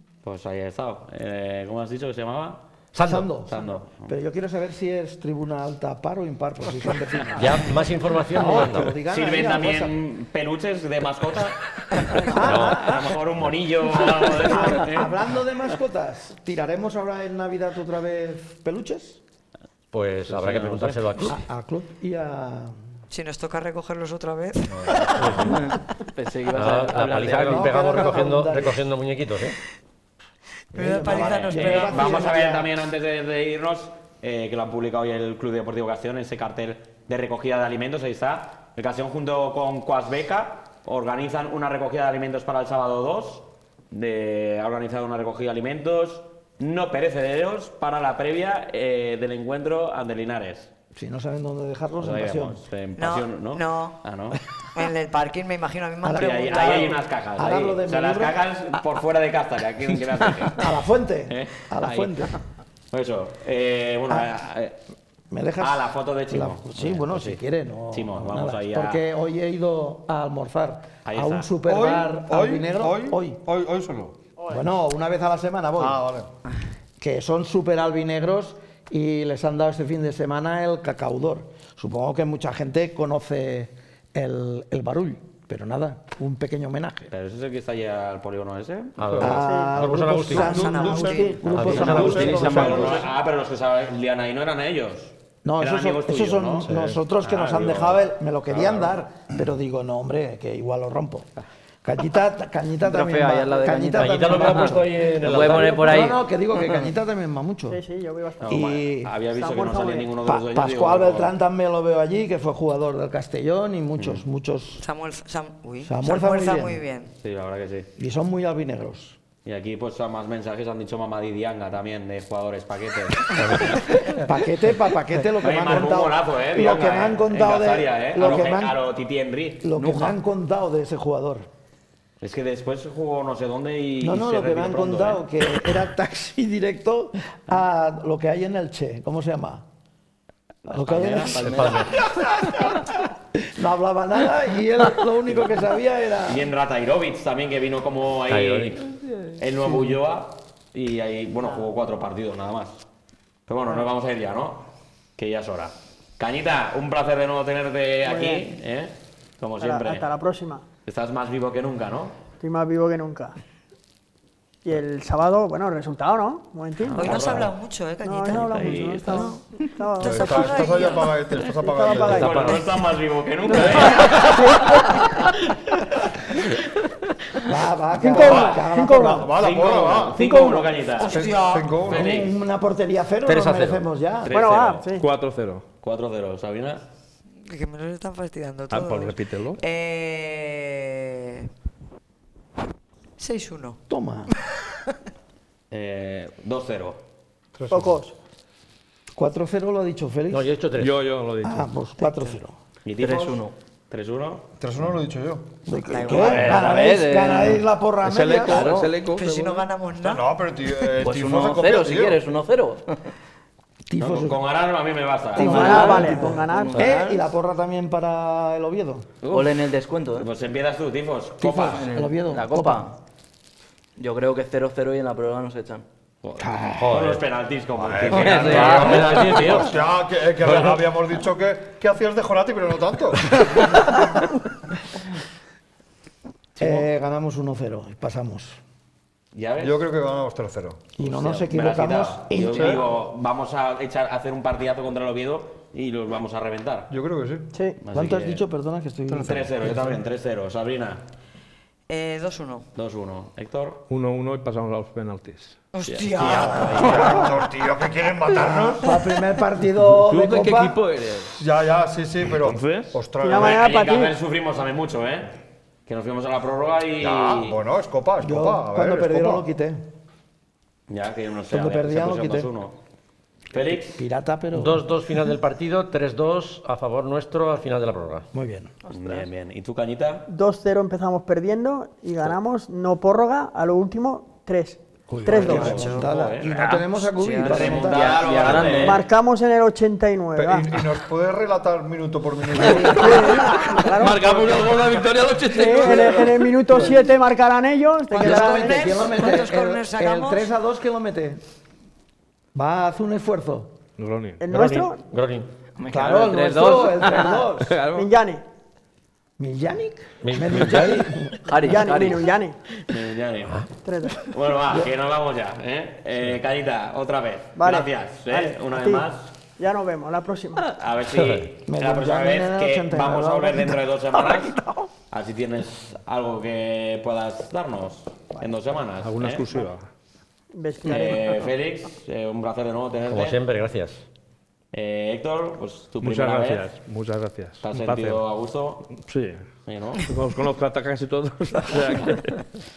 Pues ahí ha estado. Eh, ¿Cómo has dicho que se llamaba? Sando. Sando. Pero yo quiero saber si es tribuna alta par o impar, por si son vecinos. ya más información nos No, digan ¿Sirven ahí a también peluches de mascota? Ah, A lo mejor un monillo o algo de eso, WhatsApp. ¿eh? Hablando de mascotas, ¿tiraremos ahora en Navidad otra vez peluches? Pues habrá que preguntárselo aquí. A, a Club y a... Si nos toca recogerlos otra vez. Pensé que ibas Ah, a la hablar de paliza que algo. nos pegamos no recogiendo, recogiendo muñequitos, ¿eh? Menuda paliza nos Eh, pega. vamos a ver también antes de, de irnos, eh, que lo han publicado hoy el Club Deportivo Castellón, ese cartel de recogida de alimentos, ahí está. El Castellón junto con Cuasbeca organizan una recogida de alimentos para el sábado 2. De, ha organizado una recogida de alimentos no perecederos para la previa eh, del encuentro ante Linares. Si no saben dónde dejarlos, en pasión. en No, pasión, ¿no? no. Ah, no. En el parking me imagino, a mí me han Ahora- ahí, preguntado. ahí hay unas cajas. Ahora ahí. lo de O sea, mi las libro- cajas por fuera de Castalia. ¿Quién quiere hacer? A la fuente. ¿Eh? A la Ahí. fuente. Pues eso. eh, bueno, eh, ¿Me dejas? Ah, la foto de Chimo. La- sí, Bien, bueno, pues si sí. quiere, no. Chimo, no, vamos ahí a- Porque hoy he ido a almorzar Ahí a está. un superbar Hoy, hoy, albinegro. hoy, hoy. hoy, hoy solo. Bueno, una vez a la semana voy. Ah, vale. Que son super albinegros y les han dado este fin de semana el cacaudor. Supongo que mucha gente conoce el, el barull. pero nada, un pequeño homenaje. ¿Pero ese es el que está allá al polígono ese? Ah, Grupo San Agustín. San Agustín. Ah, San San Agustín y Agustín. San Pero ah, los que salían ahí no eran ellos. No, esos son, amigos esos tuyos, son ¿no? nosotros que Ah, nos han digo, dejado, el- me lo querían dar, pero digo, no, hombre, que igual lo rompo. Cañita, Cañita también va. lado de Cañita, Cañita lo ha va. puesto ahí en el Lo poner por ahí. No, no, que digo que Cañita también va mucho. Sí, sí, yo voy No, bastante. Y- había visto que no salía Samuel. ninguno de los dueños. digo, Pascual no, Beltrán también lo veo allí, que fue jugador del Castellón y muchos, Mm. muchos. Samuel, Sam, uy, Samuel Samuel está está muy muy bien. bien. Sí, la verdad que sí. Y son muy albinegros. Y aquí, pues, a más mensajes han dicho Mamadi Dianga también, de jugadores paquete. Paquete pa' paquete lo que Oye, me han marcó un contado. golazo, ¿eh? lo Dianga, que me han eh, contado de. ¿eh? Lo a, lo que que- me han- a lo Titi Henry. lo que me han contado de ese jugador. Es que después jugó no sé dónde y. No, no, se lo que me han pronto, contado, ¿eh? que era taxi directo a lo que hay en el Che. ¿Cómo se llama? Lo que hay en el Palmeras, No hablaba nada y él lo único que sabía era. Y en Ratairovic también, que vino como ahí Ratairovic. el nuevo Ulloa. Y ahí, bueno, jugó cuatro partidos nada más. Pero bueno, nos vamos a ir ya, ¿no? Que ya es hora. Cañita, un placer de nuevo tenerte aquí. ¿eh? Como Hasta la- siempre. hasta la próxima. Estás más vivo que nunca, ¿no? Estoy más vivo que nunca. Y el sábado, bueno, resultado, ¿no? Un. Hoy no has hablado mucho, ¿eh, No, Cañita? no hablamos Ahí mucho. estás. Estaba, estaba- Estás Estás, estás ahí apagado, te estás Estaba apagando. apagado. Bueno, no estás más vivo que nunca, ¿eh? Va, va, Cinco que haga- uno, que haga la cinco porra. uno. Va, la porra, va. 5-1, Cañita. Hostia. Una portería cero nos merecemos ya. Bueno, va, 3-0. sí. 4-0. 4-0, Sabina. Que me los están fastidiando Ah, todos. pues repítelo. Eh... 6-1. Toma. Eh, 2-0. Pocos. 4-0 lo ha dicho Félix. No, yo he hecho tres. Yo, yo lo he dicho. Ah, pues 4-0. ¿Y tifos? 3-1. 3-1. 3-1 lo he dicho yo. ¿De qué? ¿Ganaréis, eh, ganaréis la porra Es el media? eco, es el eco. Pero si no ganamos nada. No, pero tío, eh, Pues tifos de 1-0 copia, si quieres, 1-0. No, Tifos. con, con ganar a mí me basta. Con Tifos. ganar, Ah, vale, con ganar. ¿Eh? ¿Y la porra también para el Oviedo? Gol en el descuento, ¿eh? Pues empiezas tú, tifos. Tifos, Copa. el Oviedo. La copa. Yo creo que 0-0 y en la prueba nos echan. Con los penaltis, como Joder, que- tío, penaltis, tío. Hostia, que, que habíamos dicho que, que hacías de Jonati, pero no tanto. Eh, ganamos 1-0 y pasamos. ¿Ya ves? Yo creo que ganamos 3-0. Y no nos Hostia, me la has equivocamos. Yo digo, vamos a echar, a hacer un partidazo contra el Oviedo y los vamos a reventar. Yo creo que sí. Sí. ¿Cuánto has que- dicho? Perdona que estoy... 3-0, yo también, 3-0. Sabrina, Eh, 2-1. 2-1. Héctor. 1-1 y pasamos a los penaltis. Hostia. Estos tíos que quieren matarnos. Para el primer partido ¿Tú de de qué Copa... equipo eres? Ya, ya, sí, sí, pero. Entonces, Ostras, Una ya, en para ti. Sufrimos también mucho, ¿eh? Que nos fuimos a la prórroga y... ya, bueno, es Copa, es Yo Copa. A ver, cuando es perdieron Copa. lo quité. Ya, que no sé. Cuando perdían lo quité. 2-1. Félix. Pirata, pero... 2-2 final del partido, 3-2 a favor nuestro al final de la prórroga. Muy bien. Bien, bien. ¿Y tú, Cañita? 2-0 empezamos perdiendo y ganamos, no prórroga, a lo último 3. Qué 3-2. remontada. Joder. Y no tenemos a Cubi. ¿eh? Marcamos en el 89. Pe- va. ¿Y, y nos puedes relatar minuto por minuto? Claro. marcamos el gol de la victoria al Sí, 89. en, el, en el minuto 7 marcarán ellos. te ¿Cuántos quedarán- corners? ¿Quién lo mete? ¿Cuántos El, el sacamos? 3 a 2, ¿quién lo mete? Va hacer un esfuerzo. Gronin. ¿El nuestro? Gronin. Claro, el quedaron nuestro, el 3-2. 3-2. Claro. Minyani. ¿Miljanic? Mi- Miljanic. 3-2. Bueno, va, que nos vamos ya, ¿eh? eh Cañita, otra vez. Vale. Gracias, ¿eh? Vale, Una vez más. Ya nos vemos, la próxima. A ver si Me la próxima vez que 89, vamos a volver dentro de dos semanas, así tienes algo que puedas darnos en dos semanas. Alguna ¿eh? exclusiva. Eh, Félix, eh, un placer de nuevo tenerte. Como siempre, gracias. Eh, Héctor, pues tu Muchas primera gracias, vez. muchas gracias. ¿Te has Un sentido placer. a gusto? Sí, Sí, ¿no? los conozco a casi todos. o sea que-